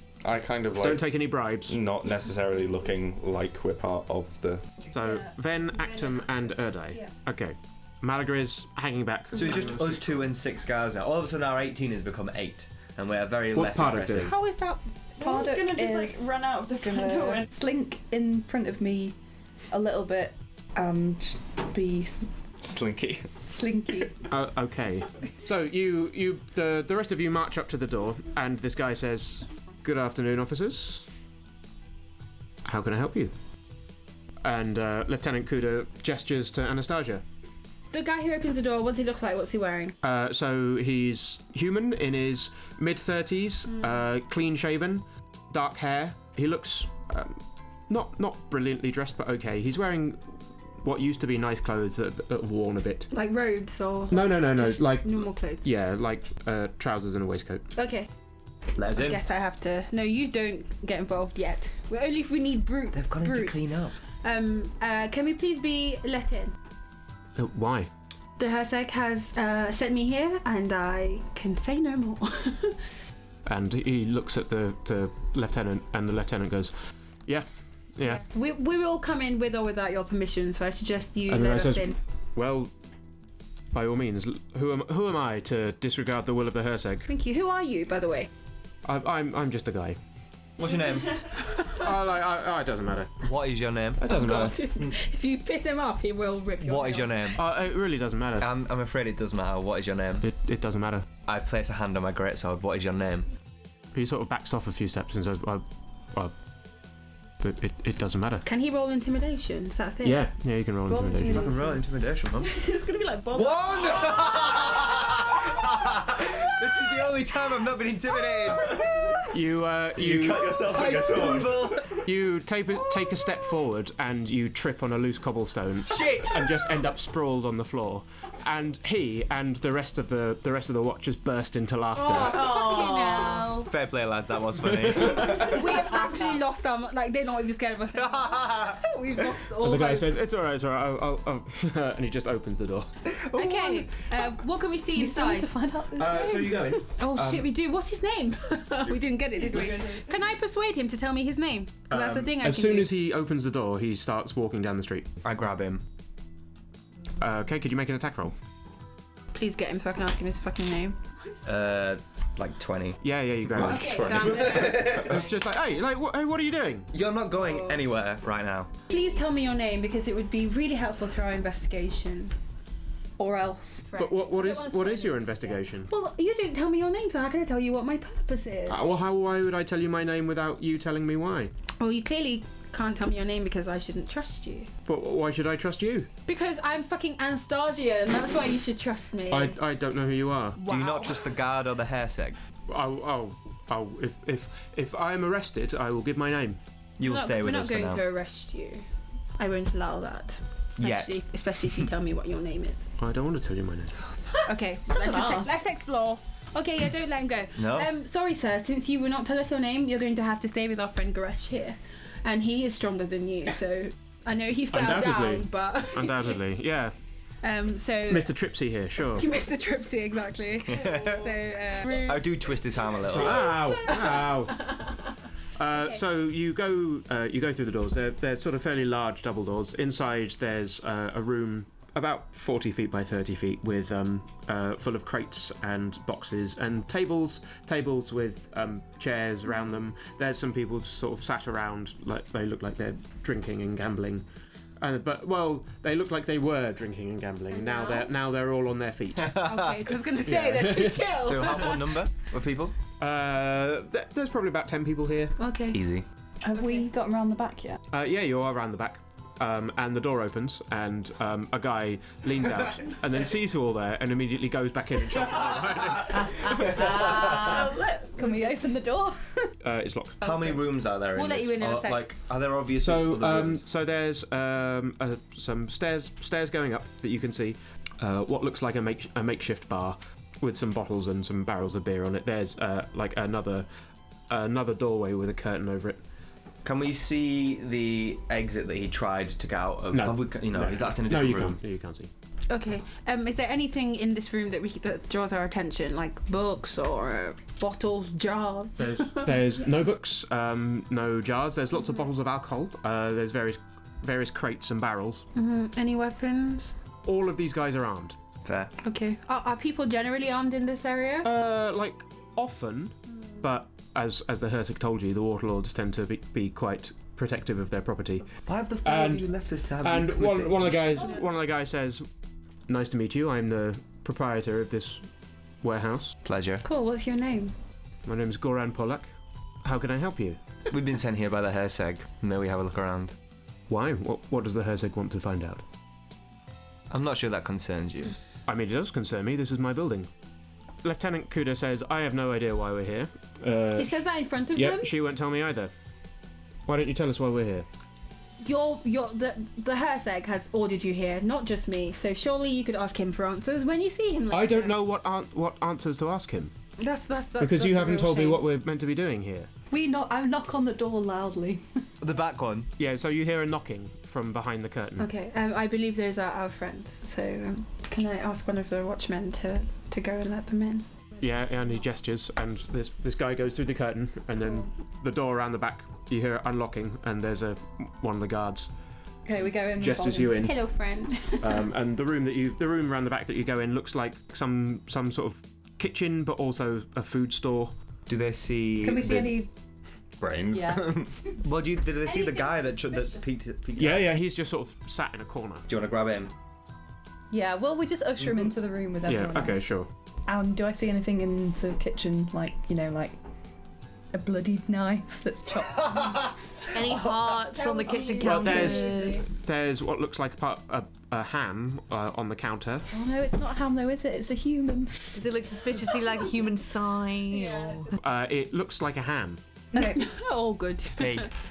I kind of Don't like take any Mm. bribes. not necessarily looking like we're part of the. So Ven, Actum, and Erdai. Okay. Malagri's hanging back. So it's just us two and six guys now. All of a sudden, our 18 has become eight, and we're very What's less Parduk aggressive. How is that? Paul's Parduk gonna just is like run out of the front gonna door. And uh, slink in front of me a little bit and be s- Slinky. slinky. Oh, okay. So you you the the rest of you march up to the door, and this guy says, "Good afternoon, officers. How can I help you?" And uh, Lieutenant Kuda gestures to Anastasia. The guy who opens the door. What's he look like? What's he wearing? Uh, so he's human in his mid 30s, uh, clean shaven, dark hair. He looks um, not not brilliantly dressed, but okay. He's wearing what used to be nice clothes that, that are worn a bit. Like robes or No, no, no, no. Just Like normal clothes? yeah, like uh, trousers and a waistcoat. Okay. Let us in. Guess I have to. No, you don't get involved yet. We're only if we need brute. They've gone in to brute. clean up. Um. Uh. Can we please be let in? Uh, why? The Hersec has uh, sent me here, and I can say no more. And he looks at the, the lieutenant, and the lieutenant goes, Yeah, yeah. We, we will come in with or without your permission, so I suggest you And then I let us says, in. Well, by all means, l- who am, who am I to disregard the will of the Herceg? Thank you. Who are you, by the way? I, I'm, I'm just a guy. What's your name? I, like, I, I, it doesn't matter. What is your name? It doesn't Oh, if you piss him off, he will rip your. What is your name? Uh, it really doesn't matter. I'm, I'm afraid it does matter. What is your name? It, it doesn't matter. I place a hand on my greatsword. What is your name? He sort of backs off a few steps and says, I, I, but it, it doesn't matter. Can he roll intimidation? Is that a thing? Yeah, yeah, you can roll Roll intimidation. intimidation. roll intimidation, man. it's gonna be like Bob. This is the only time I've not been intimidated. You, uh, you, yourself I stumble. You take a, take a step forward and you trip on a loose cobblestone Shit. and just end up sprawled on the floor. And he and the rest of the the rest of the watchers burst into laughter. Fucking hell. Fair play, lads. That was funny. Oh. We have actually lost our. mo- Like, they're not even scared of us. anymore. We've lost all. And the guy hope. says, "It's all right, it's all right." I'll, I'll, I'll, and he just opens the door. Okay, uh, what can we see You still need inside? to find out this Uh, name. going? Oh Um, shit, we do. What's his name? we didn't get it, did we? Can I persuade him to tell me his name? 'Cause that's the thing I Um, As can soon do. as he opens the door, he starts walking down the street. I grab him. Uh, okay, could you make an attack roll? Please get him so I can ask him his fucking name. Uh, like 20. Yeah, yeah, you grab it. Okay, so I'm gonna... It's just like, hey, like, what, hey, what are you doing? You're not Oh. going anywhere right now. Please tell me your name because it would be really helpful to our investigation. Or else. But what, what is what is your investigation? Well, you didn't tell me your name, so how can I tell you what my purpose is? Uh, well, how why would I tell you my name without you telling me why? Well, you clearly can't tell me your name because I shouldn't trust you. But why should I trust you? Because I'm fucking Anastasia, and that's why you should trust me. I, I don't know who you are. Do you Wow. not trust the guard or the hair seg? I'll, I'll, I'll, if, if, if I am arrested, I will give my name. You'll We're not- stay with we're us not going for now. to arrest you. I won't allow that. Especially, especially if you tell me what your name is. I don't want to tell you my name. Okay, an let's, just- ass. let's explore. Okay, yeah, don't let him go. No. Oh. Um, sorry, sir. Since you will not tell us your name, you're going to have to stay with our friend Goresh here, and he is stronger than you. So I know he fell Undoubtedly. down, but Undoubtedly, yeah. um, so Mr. Tripsy here, sure. you missed the tripsy exactly. so uh, I Oh, do twist his arm a little. Ow! Ow! Uh, So you go, uh, you go through the doors. They're, they're sort of fairly large double doors. Inside, there's uh, a room about 40 feet by 30 feet, with um, uh, full of crates and boxes and tables, tables with um, chairs around them. There's some people sort of sat around, like they look like they're drinking and gambling. Uh, but well, they look like they were drinking and gambling. And now, now? they're now they're all on their feet. okay, because I was going to say they're too chill. So, how what number of people? uh, th- there's probably about ten people here. okay. Easy. Have we gotten round the back yet? Uh, yeah, you are around the back. Um, and the door opens, and um, a guy leans out and then sees you all there and immediately goes back in and shuts it behind him. Can we open the door? Uh, it's locked. How many rooms are there We'll in let this? you in in a Are- sec. Like, are there obvious So, other um, rooms? so there's um, uh, some stairs stairs going up that you can see. Uh, what looks like a, make- a makeshift bar with some bottles and some barrels of beer on it. There's uh, like another another doorway with a curtain over it. Can we see the exit that he tried to get out of? No. Have we, you know, No. that's in a No, different you room. can't. You can't see. Okay. Um, is there anything in this room that we that draws our attention, like books or uh, bottles, jars? There's, there's no books, um, no jars. There's lots of bottles of alcohol. Uh, there's various various crates and barrels. hmm Any weapons? All of these guys are armed. Fair. Okay. Are, are people generally armed in this area? Uh, like often, but as as the Hersek told you, the Waterlords tend to be, be quite protective of their property. Why have the five And- of you left us to have And these one quizzes? one of the guys one of the guys says, "Nice to meet you. I'm the proprietor of this warehouse. Pleasure. Cool. What's your name? My name is Goran Polak. How can I help you? We've been sent here by the Herseg. May we have a look around? Why? What what does the Hersek want to find out? I'm not sure that concerns you. I mean, it does concern me. This is my building." Lieutenant Kuda says, "I have no idea why we're here." Uh, He says that in front of Yep, them. she won't tell me either. Why don't you tell us why we're here? Your your the the Herseg has ordered you here, not just me. So surely you could ask him for answers when you see him. Later. I don't know what an- what answers to ask him That's that's, that's because that's you a haven't real told me shame. what we're meant to be doing here. We knock. I knock on the door loudly. The back one. Yeah, so you hear a knocking from behind the curtain. Okay. Um, I believe those are our friends. So um, can I ask one of the watchmen to to go and let them in? yeah, and he gestures, and this this guy goes through the curtain, and then the door around the back. You hear it unlocking, and there's a one of the guards Okay, we go in. we gestures follow you him. in. Hello, friend. um, and the room that you the room around the back that you go in looks like some some sort of kitchen but also a food store Do they see? Can we see the- any? Brains. Yeah. Oh, Well, do you, did they see the guy that tr- that peeked, peeked yeah out? yeah he's just sort of sat in a corner Do you want to grab him? Yeah. Well, we just usher him into the room with everyone. Mm-hmm. yeah okay else. sure Um, do I see anything in the kitchen? Like you know, like a bloodied knife that's chopped. Oh, Oh, Any hearts on the kitchen Well, counters? there's- there's what looks like a part, a, a ham uh, on the counter oh no, it's not ham though, is it? It's a human. Does it look suspiciously like a human thigh? or- uh, it looks like a ham Okay. All good. pig